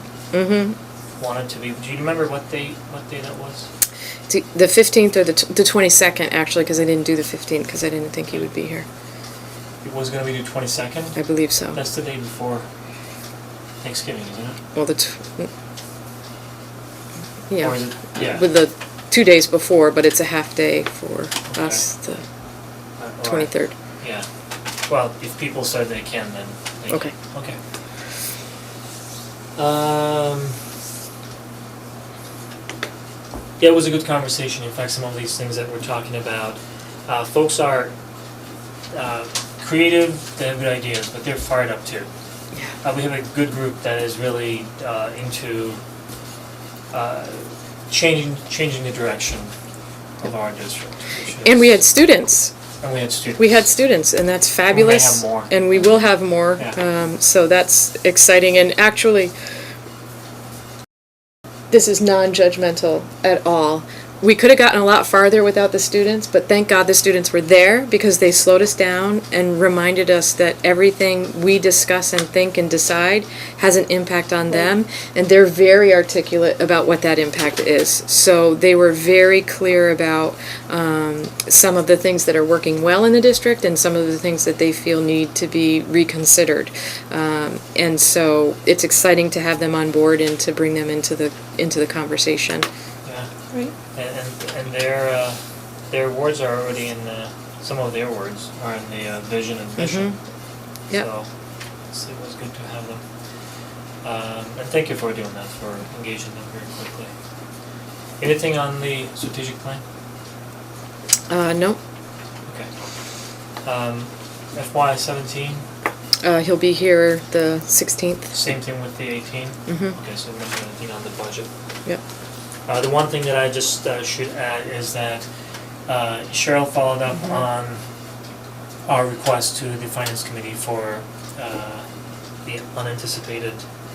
Mm-hmm. Wanted to be, do you remember what day, what day that was? T- The 15th or the t- the 22nd, actually, because I didn't do the 15th, because I didn't think he would be here. It was gonna be the twenty-second, I believe so. that's the day before Thanksgiving, isn't it? Well, the, tw- Or is yeah, it, yeah. with the two days before, but it's a half day for us, the uh, or- 23rd. Yeah, well, if people said they can, then they can. Okay. Okay. Um. Yeah, it was a good conversation, in fact, some of these things that we're talking about, uh, folks are, uh, creative, they have good ideas, but they're fired up too. Yeah. Uh, we have a good group that is really, uh, into, uh, changing, changing the direction of our district, which is. And we had students, And we had students. we had students, and that's have fabulous. more. And we will have more, Yeah. um, so that's exciting, and actually, this is non-judgmental at all. We could have gotten a lot farther without the students, but thank God the students were there because they slowed us down and reminded us that everything we discuss and think and decide has an impact on them, and they're very articulate about what that impact is. So they were very clear about um, some of the things that are working well in the district and some of the things that they feel need to be reconsidered. Um, and so it's exciting to have them on board and to bring them into the into the conversation. Yeah. Right? And, and, and their, uh, their words are already in the, some of their words are in the uh, vision and mission. Yep. So, it's- it was good to have them. Um, and thank you for doing that, for engaging them very quickly. Anything on the strategic plan? Uh, no, Okay. Um, FY seventeen, uh, he'll be here the 16th. same thing with the 18 Mhm. Okay, so we're not doing anything on the budget. Yep. Uh, the one thing that I just uh, should add is that uh, Cheryl followed up on our request to the finance committee for uh, the unanticipated